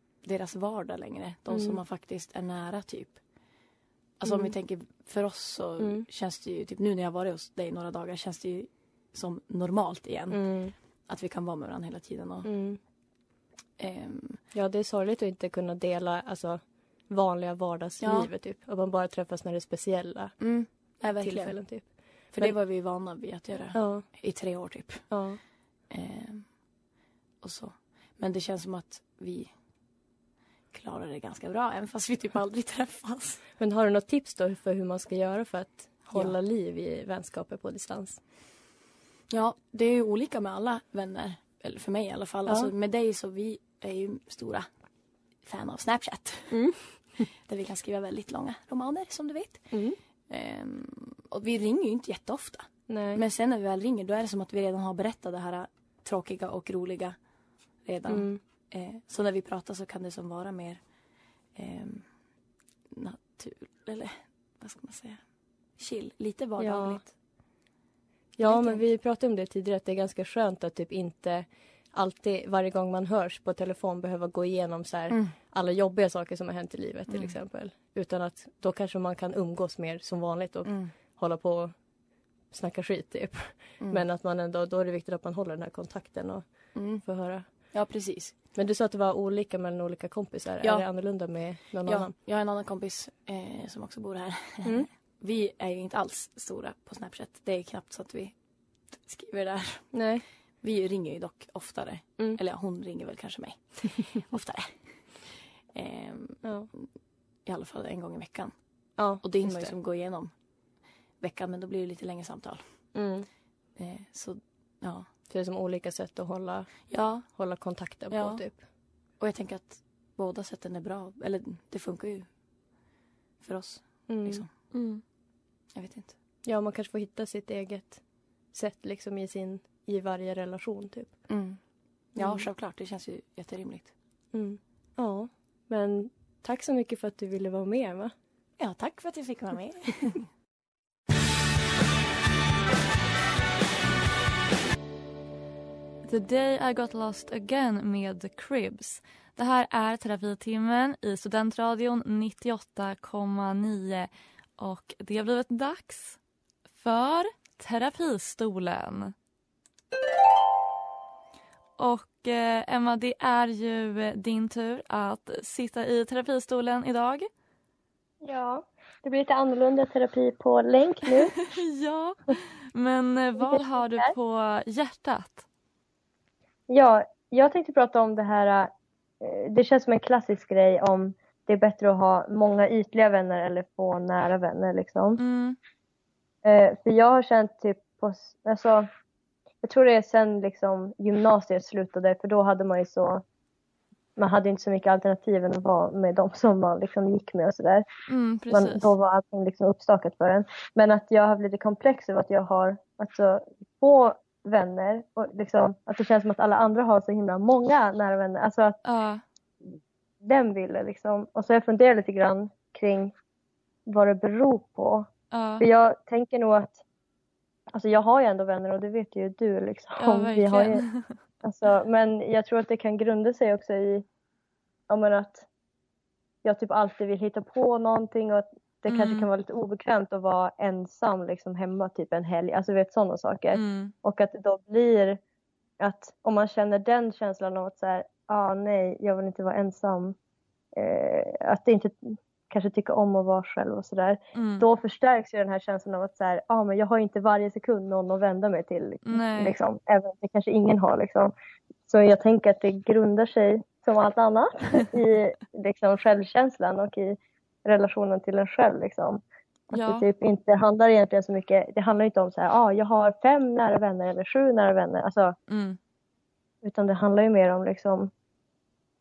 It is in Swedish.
deras vardag längre. De Mm. som man faktiskt är nära typ. Alltså om Mm. vi tänker för oss så Mm. känns det ju, typ nu när jag varit hos dig några dagar känns det ju som normalt igen. Mm. Att vi kan vara med varandra hela tiden. Och, Mm. ehm, Ja, det är sorgligt att inte kunna dela alltså, vanliga vardagslivet. Typ. Och man bara träffas när det är speciella mm, verkligen. tillfällen. Typ. För Men- det var vi vana vid att göra Ja, i tre år typ. ja. Ehm, och så. Men det känns som att vi klarar det ganska bra även fast vi typ aldrig träffas. Men har du något tips då för hur man ska göra för att hålla Ja. liv i vänskaper på distans? Ja, det är ju olika med alla vänner. Eller för mig i alla fall. Ja. Alltså med dig så vi är ju stora fan av Snapchat. Mm. Där vi kan skriva väldigt långa romaner som du vet. Mm. Ehm, och vi ringer ju inte jätteofta. Nej. Men sen när vi väl ringer då är det som att vi redan har berättat det här tråkiga och roliga redan. Mm. Eh, så när vi pratar så kan det som vara mer ehm, natur... Eller vad ska man säga? Chill. Lite vardagligt. Ja, vet men vi pratade om det tidigare att det är ganska skönt att typ inte alltid varje gång man hörs på telefon behöva gå igenom så här, Mm. alla jobbiga saker som har hänt i livet till Mm. exempel. Utan att då kanske man kan umgås mer som vanligt och Mm. hålla på och snacka skit typ. Mm. Men att man ändå, då är det viktigt att man håller den här kontakten och Mm. får höra. Ja, precis. Men du sa att det var olika mellan olika kompisar. Ja. Är det annorlunda med någon Ja, annan? jag har en annan kompis eh, som också bor här. Mm. Vi är ju inte alls stora på Snapchat. Det är knappt så att vi skriver där. Nej. Vi ringer ju dock oftare. Mm. Eller hon ringer väl kanske mig oftare. Ehm, Ja. I alla fall en gång i veckan. Ja, Och det hinner man ju som gå igenom veckan men då blir det lite längre samtal. Mm. Eh, så ja. Så det är som olika sätt att hålla, Ja, hålla kontakten Ja. på typ. och jag tänker att båda sätten är bra. Eller det funkar ju för oss. Mm. Liksom. Mm. Jag vet inte. Ja, man kanske får hitta sitt eget sätt liksom i, sin, i varje relation typ. Mm. Ja, Mm. självklart. Det känns ju jätterimligt. Mm. Ja, men tack så mycket för att du ville vara med Emma. Ja, tack för att jag fick vara med. The day I got lost again med The Cribs. Det här är terapitimmen i Studentradion 98,9 och det har blivit dags för Terapistolen. Och eh, Emma, det är ju din tur att sitta i terapistolen idag. Ja, det blir lite annorlunda terapi på länk nu. ja, men eh, vad har du på hjärtat? Ja, jag tänkte prata om det här. eh, Det känns som en klassisk grej om det är bättre att ha många ytliga vänner eller få nära vänner liksom. Mm. Eh, För jag har känt typ på, alltså, jag tror det är sen liksom gymnasiet slutade för då hade man ju så, man hade inte så mycket alternativ än att vara med de som man liksom gick med och sådär. Mm, Man, då var allting liksom uppstakat för en. Men att jag har blivit lite komplex över att jag har alltså, få vänner och liksom, att det känns som att alla andra har så himla många nära vänner. Alltså att Ja. den ville liksom. Och så jag funderat lite grann kring vad det beror på. Ja. För jag tänker nog att, alltså jag har ju ändå vänner och det vet ju du liksom. Ja, Vi har ju, alltså, men jag tror att det kan grunda sig också i, ja men att jag typ alltid vill hitta på någonting och att det kanske Mm. kan vara lite obekvämt att vara ensam liksom hemma typ en helg, alltså vet sådana saker. Mm. Och att det då blir att om man känner den känslan av att så här, ah, nej, jag vill inte vara ensam. Eh, att det inte kanske tycker om att vara själv och sådär. Mm. Då förstärks ju den här känslan av att så här, ah, men jag har inte varje sekund någon att vända mig till. Nej. Liksom, även om det kanske ingen har. Liksom. Så jag tänker att det grundar sig som allt annat i liksom, självkänslan och i relationen till en själv. Liksom. Att Ja. det typ inte handlar egentligen så mycket, det handlar inte om så här, ah, jag har fem nära vänner eller sju nära vänner. Alltså, Mm. utan det handlar ju mer om liksom